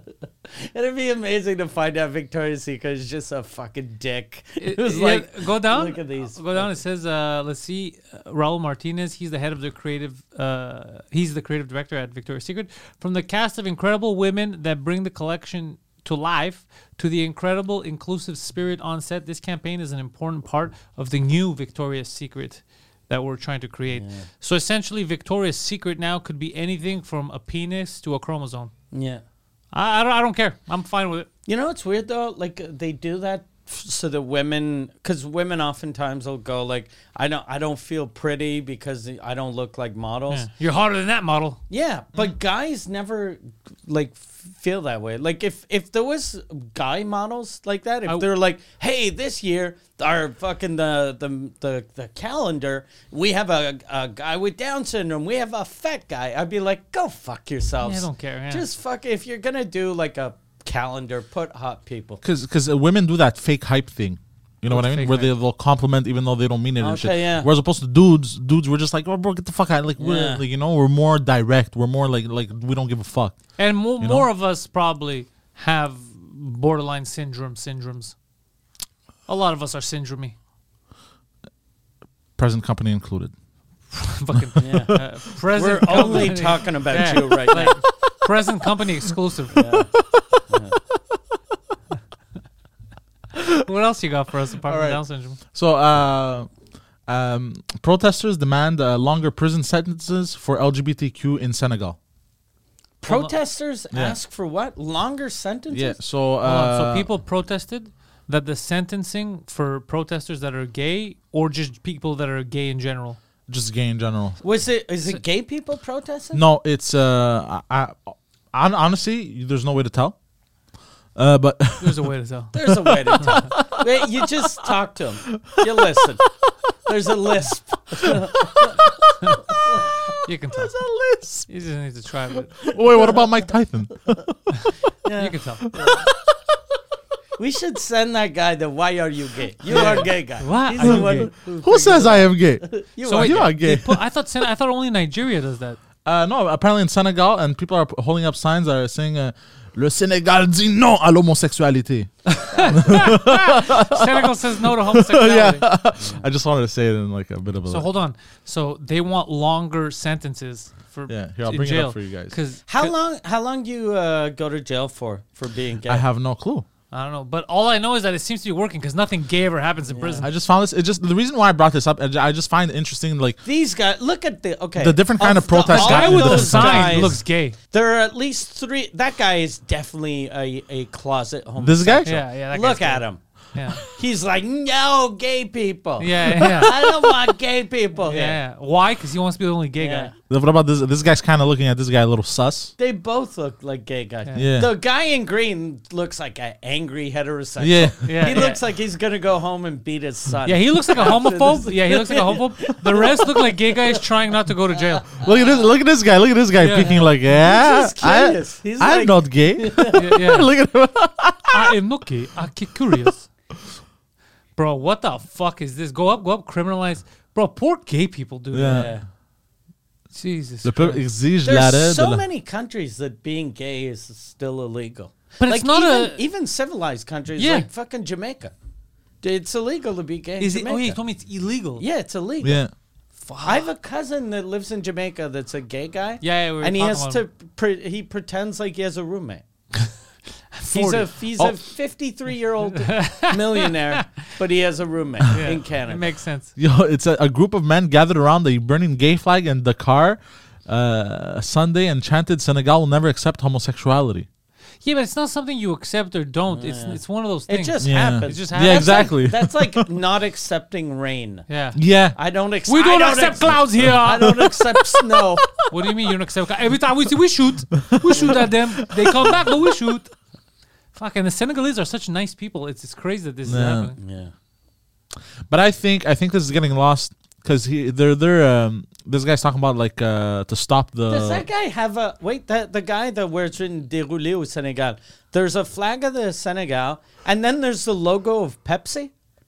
It'd be amazing to find out Victoria's Secret is just a fucking dick. It was Yeah, like go down. look at these Go down. It says, uh, let's see, uh, Raul Martinez. He's the head of the creative. Uh, he's the creative director at Victoria's Secret. From the cast of incredible women that bring the collection to life, to the incredible inclusive spirit on set, this campaign is an important part of the new Victoria's Secret that we're trying to create. So essentially, Victoria's Secret now could be anything from a penis to a chromosome. Yeah. I, I, don't, I don't care. I'm fine with it. You know what's weird though? Like uh, they do that f- so the women, because women oftentimes will go like, "I don't, I don't feel pretty because I don't look like models." Yeah. You're harder than that model. Yeah, but Mm. guys never like f- feel that way. Like if if there was guy models like that, if I- they're like, "Hey, this year our fucking the the the, the calendar, we have a, a guy with Down syndrome, we have a fat guy," I'd be like, "Go fuck yourselves." Yeah, I don't care, yeah. Just fuck. If you're gonna do like a calendar, put hot people. because because women do that fake hype thing. You know what I mean? fake Where they, they'll compliment even though they don't mean it and Okay, shit. yeah. Whereas opposed to dudes, dudes were just like, "Oh, bro, get the fuck out!" Like we're Yeah. like, you know, we're more direct. We're more like like we don't give a fuck. And more, You know? more of us probably have borderline syndrome syndromes. A lot of us are syndromey. Present company included. Fucking uh, present. We're only company- talking about Yeah. you right now. Like, present company exclusive. what else you got for us apart All from right. Down syndrome? So, uh, um, protesters demand uh, longer prison sentences for LGBTQ in Senegal. Protesters Yeah. ask for what longer sentences. Yeah. So, uh, Hold on. So people protested that the sentencing for protesters that are gay or just people that are gay in general. just gay in general. Was it is it gay people protesting? No, it's uh, I, I, hon- honestly, there's no way to tell. Uh, but There's a way to tell. There's a way to tell. Wait, you just talk to him. You listen. There's a lisp. You can tell. You just need to try it. wait, what about Mike Tyson? You can tell. We should send that guy the why are you gay? You are gay guy. Why He's are the you one gay? who- Who says I am gay? You So are wait, you gay. are gay. But I thought Sen- I thought only Nigeria does that. Uh, no, apparently in Senegal, and people are p- holding up signs that are saying, uh, Le Sénégal dit non à l'homosexualité. Senegal says no to homosexuality. I just wanted to say it in like a bit of a. So hold on. So they want longer sentences for Yeah, here, I'll in bring it up jail. for you guys. Cause How long how long do you uh, go to jail for for being gay? I have no clue. I don't know, but all I know is that it seems to be working because nothing gay ever happens in prison. I just found this. It just the reason why I brought this up. I ju- I just find it interesting. Like These guys look at the okay. The different kind of the- protest all guy guy with the those sign guys, looks gay. There are at least three that guy is definitely a, a closet homosexual. this guy, Yeah, yeah. That look guy's at gay. him. Yeah, He's like, no gay people. yeah, yeah. yeah. I don't want gay people Yeah, here. yeah. Why? Because he wants to be the only gay Yeah. guy. What about this? This guy's kind of looking at this guy a little sus. They both look like gay guys. Yeah. The guy in green looks like an angry heterosexual. Yeah. Yeah, he yeah. looks like he's gonna go home and beat his son. Yeah, he looks like a homophobe. Yeah, he looks like a homophobe. The rest look like gay guys trying not to go to jail. Look at this! Look at this guy! Look at this guy Yeah. peeking like yeah. He's just curious. I, He's I'm like- not gay. Yeah, yeah. look at him. I am not gay. I'm curious. bro, what the fuck is this? Go up, go up, criminalize, bro. Poor gay people, dude. Yeah. Yeah. Jesus. Le peuple Christ. exige l'arrêt There's de so la- many countries that being gay is still illegal. But it's not even, a- even civilized countries Yeah. like fucking Jamaica. It's illegal to be gay. in Is it? Oh yeah, you Jamaica. told me it's illegal. yeah, it's illegal. Yeah. Fuck. I have a cousin that lives in Jamaica that's a gay guy. Yeah, yeah, we were and he talking has about to him. pre- he pretends like he has a roommate. He's 40. a he's Oh. a 53 year old millionaire, but he has a roommate in It Canada. makes sense. Yo, it's a, a group of men gathered around the burning gay flag in Dakar uh, Sunday and chanted, Senegal will never accept homosexuality. Yeah, but it's not something you accept or don't. It's it's one of those it things. just Yeah. happens. It just Yeah, happens. That's like- exactly. That's like not accepting rain. yeah. Yeah. I don't, ex- We I don't, accept ex- clouds here. I don't accept snow. What do you mean you don't accept? clouds? Every time we see, we shoot. We shoot at them. They come back, but we shoot. Fuck, and the Senegalese are such nice people. It's it's crazy that this is Yeah. happening. Yeah. But I think I think this is getting lost because he they're they're um, this guy's talking about like uh, to stop the Does that guy have a wait? That the guy that where it's written Déroulé au Senegal. There's a flag of the Senegal, and then there's the logo of Pepsi.